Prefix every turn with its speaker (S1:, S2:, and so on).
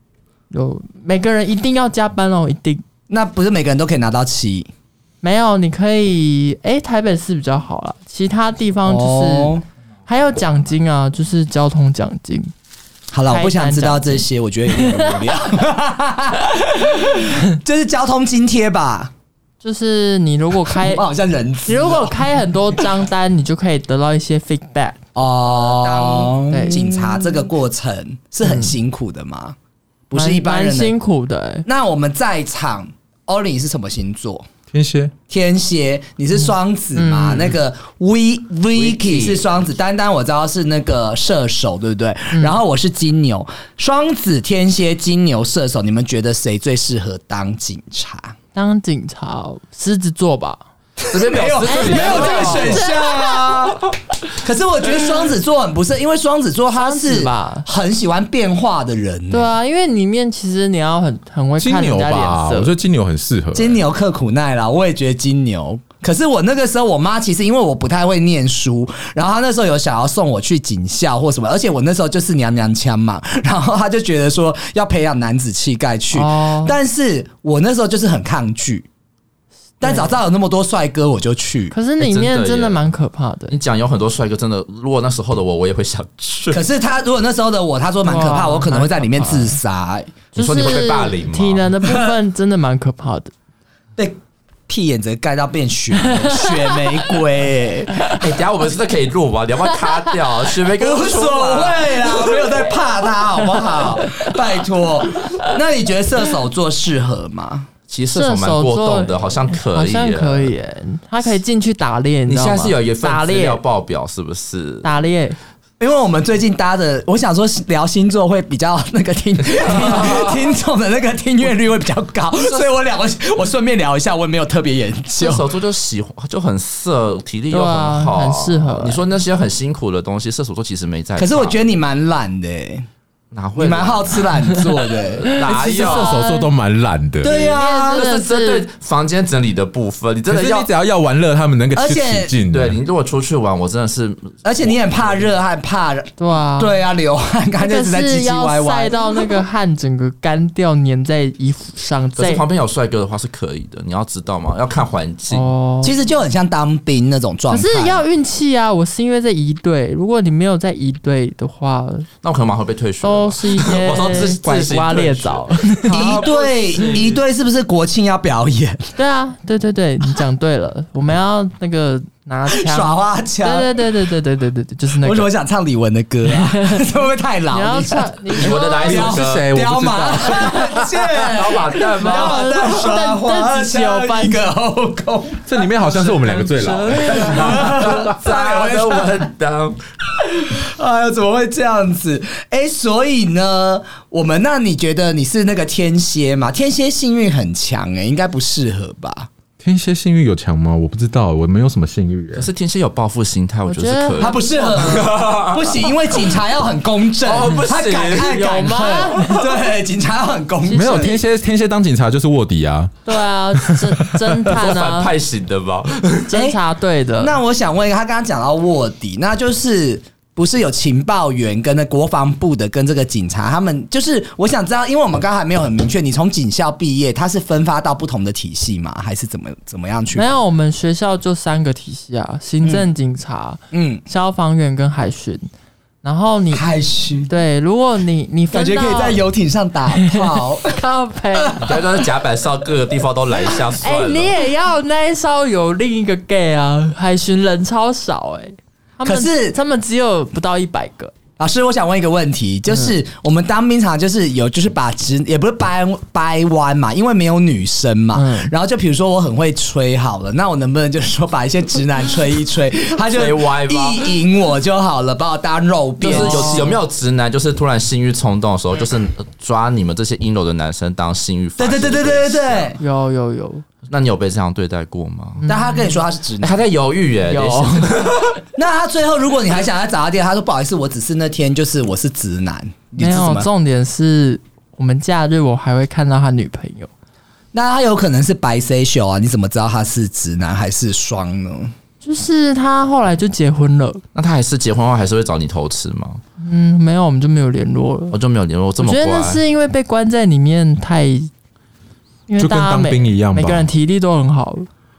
S1: 有每个人一定要加班哦，一定。
S2: 那不是每个人都可以拿到七，
S1: 没有，你可以诶，台北市比较好啦，其他地方就是、
S2: 哦
S1: 还有奖金啊，就是交通奖金。
S2: 好了，我不想知道这些，我觉得有点无 聊。就是交通津贴吧，
S1: 就是你如果开
S2: 我，好像人
S1: 你
S2: 资啊
S1: 如果开很多张单，你就可以得到一些 feedback。
S2: 哦
S1: 对，
S2: 警察这个过程是很辛苦的嘛，不是一般
S1: 蛮
S2: 人
S1: 蛮
S2: 能。
S1: 辛苦的、欸。
S2: 那我们在场 o l i 是什么星座？
S3: 天蝎，
S2: 天蝎，你是双子嘛？那个 V 嗯 Vicky 是双子，丹丹我知道是那个射手，对不对？然后我是金牛，双子、天蝎、金牛、射手，你们觉得谁最适合当警察？
S1: 当警察哦，狮子座吧，
S2: 这边没有，没有这个选项啊。可是我觉得双子座很不是，因为双子座他
S1: 双
S2: 是
S1: 子吧
S2: 很喜欢变化的人。
S1: 对啊，因为里面其实你要很很会
S3: 金
S1: 看
S3: 牛
S1: 人家
S3: 吧，我
S1: 脸
S3: 觉得
S1: 色。
S3: 金牛很适合、
S2: 金牛刻苦耐劳，我也觉得金牛。可是我那个时候，我妈其实因为我不太会念书，然后她那时候有想要送我去警校或什么，而且我那时候就是娘娘腔嘛，然后她就觉得说要培养男子气概去，
S1: 哦
S2: 但是我那时候就是很抗拒。但早知道有那么多帅哥，我就去。
S1: 可是里
S4: 哎真
S1: 面
S4: 的耶
S1: 真的蛮可怕的
S4: 你，讲有很多帅哥，真的，如果那时候的我，我也会想 去。
S2: 可是他如果那时候的我，他说蛮可怕，
S1: 哇
S2: 我可能会在里面自杀、欸
S1: 就
S4: 你说你会被霸
S1: 是
S4: 凌吗
S1: 体能的部分真的蛮可怕 的。
S2: 被屁眼子盖到变雪 雪玫瑰、欸，
S4: 哎、等一下我们真的可以录吗？你要不要卡 掉？学妹跟我
S2: 无
S4: 说
S2: 所
S4: 吧
S2: 谓啦，我没有在怕他，好不好？拜托，那你觉得射手座适合吗？
S4: 其实射手蛮过动的，好像可
S1: 好
S4: 以耶，
S1: 像可以耶，他可以进去打猎，
S4: 你
S1: 知道
S4: 现
S1: 吗？
S4: 在是有一份
S1: 打
S4: 资料
S1: 猎，
S4: 报表，是不是？
S1: 打猎，
S2: 因为我们最近搭的，我想说聊星座会比较那个 听听听众的那个听阅率会比较 高，所以我聊我顺便聊一下，我也没有特别研
S4: 射
S2: 究。
S4: 手座就喜欢就很色，体力又
S1: 对啊
S4: 很好，
S1: 很适合
S4: 你说那些很辛苦的东西，射手座其实没在怕。
S2: 可是我觉
S4: 得
S2: 得你蛮懒的、欸，
S4: 哪会
S2: 你蛮好吃懒做的、欸
S4: 哪
S3: 哎其实
S4: 有？
S3: 射手座都蛮懒的，
S2: 对呀、
S1: 里面真的
S4: 这是针对房间整理的部分，你真
S3: 可
S4: 的
S3: 是
S4: 要
S3: 你只要要玩乐，他们那个
S2: 而
S3: 是
S2: 且
S3: 起劲的。
S4: 对你如果出去玩，我真的是
S2: 而且你很怕热，还怕
S1: 对啊，，
S2: 对啊流汗，刚才就
S1: 这
S2: 一直在唧
S1: 是
S2: 唧歪
S1: 要晒
S2: 歪。
S1: 到那个汗整个干掉，粘在衣服上，
S4: 可是
S1: 再
S4: 旁边有帅哥的话是可以的，你要知道嘛，要看环境。
S1: 哦。
S2: 其实就很像当兵那种状
S1: 可
S2: 态，
S1: 是要运气啊！我是因为在一队，如果你没有在一队的话，
S4: 那我可能马上被退学了
S1: 都
S4: 吧。
S1: 哦是一
S4: 我说自
S1: 些拐
S4: 自行
S1: 瓜
S4: 退
S1: 裂
S4: 学
S1: 枣。
S2: 一队一队是不是国庆要表演
S1: 对啊，对对对，你讲对了，我们要那个拿
S2: 耍
S1: 枪。
S2: 花枪？
S1: 啊对对对对对对对对对，就是那
S2: 我
S1: 个。
S2: 怎么
S1: 你
S2: 想唱李玟的歌 啊？会不会太老？
S1: 要唱，你
S4: 我的来一首
S3: 是
S4: 歌，
S3: 谁？
S2: 刁
S3: 我不知
S2: 哎马
S3: 道。
S2: 剑，
S4: 老马蛋
S2: 刁
S4: 吗？
S2: 马蛋耍花枪，一个后宫。
S3: 这里面好像是我们两个最老的。
S4: 打的稳当，
S2: 哎呀，怎么会这样子？哎、所以呢，我们那你觉得你是那个天蝎嘛？天蝎幸运很强哎、应该不适合吧？
S3: 天蝎性欲有强吗？我不知道，我没有什么性欲。
S4: 可是天蝎有报复心态，我觉得是可以
S2: 他。不适合， 不行，因为警察要很公正，
S4: 哦不
S2: 他
S4: 行
S2: 敢爱
S1: 有
S2: 敢
S1: 吗
S2: 恨，对，警察要很公正，
S3: 没有天蝎，天蝎当警察就是卧底啊！
S1: 对啊，侦侦探
S4: 反
S1: 啊，
S4: 派型的吧？
S1: 侦查队的。
S2: 那我想问，他刚刚讲到卧底，那就是不是有情报员跟那国防部的跟这个警察，他们就是我想知道，因为我们刚刚还没有很明确，你从警校毕业，他是分发到不同的体系吗？还是怎么怎么样去
S1: 没？有，我们学校就三个体系啊，行政警察、
S2: 嗯，
S1: 消防员跟海巡。然后你
S2: 太虚，
S1: 对，如果你你分
S2: 嗯感觉可以
S1: 到
S2: 在游艇上打炮。
S1: 靠背。
S4: 你不要在甲板上各个地方都来一下
S1: 哎、
S4: 算了。
S1: 你也要那一艘有另一个 gay 啊，海巡人超少哎、他们
S2: 可是
S1: 他们只有不到一百个，
S2: 老师，我想问一个问题，
S4: 嗯
S2: 就是我们当兵常就是有就是把直也不是掰掰弯嘛，因为没有女生嘛，
S1: 嗯
S2: 然后就比如说我很会吹好了，那我能不能就是说把一些直男吹一 吹，他就
S4: 吹歪吧
S2: 意淫我就好了，把我当肉哦
S4: 就
S2: 鞭
S4: 是
S2: 吃
S4: 有有没有直男，就是突然性欲冲动的时候，就是
S1: 嗯
S4: 抓你们这些阴柔的男生当性欲发
S2: 对对
S4: 泄的
S2: 对对对
S4: 对
S2: 对嗯对，
S1: 有有有，
S4: 那你有被这样对待过吗？
S2: 但他跟你说他是直
S4: 哎
S2: 男，
S4: 他在犹豫耶，
S1: 有
S4: 等一 下
S2: 那他最后如果你还想要找他电话，他说不好意思，我只是那天就是我是直男，你
S1: 没
S2: 是什
S1: 有？
S2: 么？
S1: 重点是我们假日我还会看到他女朋友，
S2: 那他有可能是白 C 秀啊，你怎么知道他是直男还是双呢？
S1: 就是他后来就结婚了，
S4: 那他还是结婚后还是会找你偷吃吗？
S1: 嗯，没有我们就没有联络了。
S4: 我就没有联络这
S1: 我
S4: 么
S1: 觉
S4: 乖
S1: 得。那是因为被关在里面太，因为
S3: 就跟
S1: 大家
S3: 当
S1: 每
S3: 兵一样吧
S1: 每个人体力都很好，